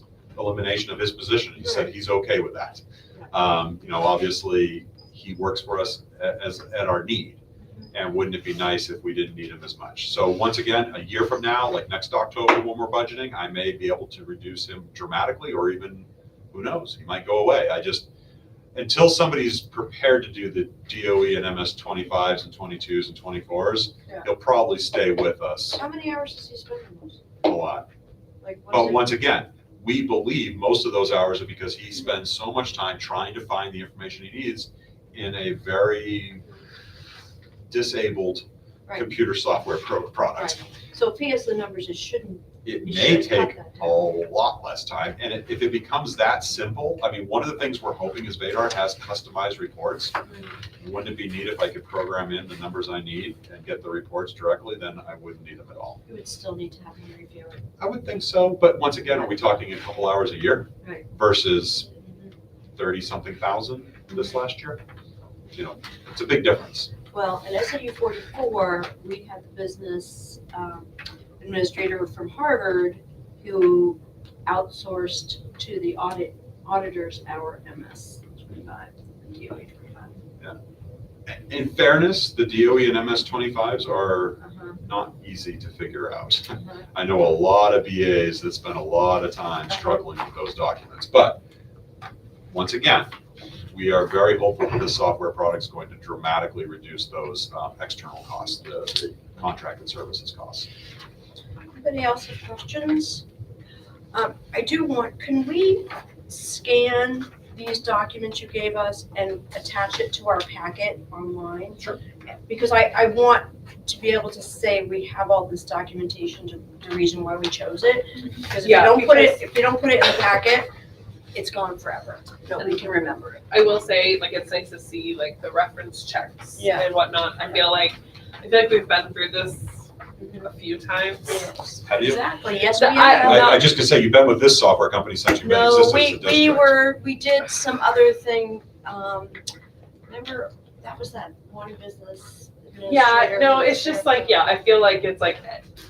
elimination of his position. He said he's okay with that. Um, You know, obviously, he works for us a- as, at our need. And wouldn't it be nice if we didn't need him as much? So once again, a year from now, like next October, when we're budgeting, I may be able to reduce him dramatically or even, who knows, he might go away. I just, until somebody's prepared to do the DOE and MS twenty-fives and twenty-twos and twenty-fours, Yeah. he'll probably stay with us How many hours does he spend on those? a lot. Like, what's But it- once again, we believe most of those hours are because he spends so much time trying to find the information he needs in a very disabled Right, computer software pro- product. right. So if he has the numbers, it shouldn't, It You may should cut take that a lot less time, and it- if it becomes that simple, I mean, one of the things we're hoping is Vadar has customized reports. Wouldn't it be neat if I could program in the numbers I need and get the reports directly, then I wouldn't need them at all. you would still need to have him review it. I would think so, but once again, are we talking a couple hours a year? Right. Versus thirty-something thousand this last year? You know, it's a big difference. Well, in SAU forty-four, we had the business um, administrator from Harvard who outsourced to the audit, auditors our MS twenty-five, DOE twenty-five. In fairness, the DOE and MS twenty-fives are Uh-huh. not easy to figure out. Uh-huh. I know a lot of BAs that spend a lot of time struggling with those documents, but once again, we are very hopeful that this software product's going to dramatically reduce those um, external costs, the the contracted services costs. Anybody else have questions? Um, I do want, can we scan these documents you gave us and attach it to our packet online? Sure. Because I, I want to be able to say we have all this documentation to the reason why we chose it. Because if you Yeah, don't put it, because- if you don't put it in the packet, it's gone forever. Nobody can remember it. I will say, like, it's nice to see like the reference checks Yeah. and whatnot. I feel like I feel like we've been through this a few times. Have you? Exactly, yes, we The- have. I- I'm I, I not- just could say, you've been with this software company since you've been in No, existence. we, It does we great. were, we did some other thing, um, remember, that was that one business Yeah, administrator. no, it's just like yeah. I feel like it's like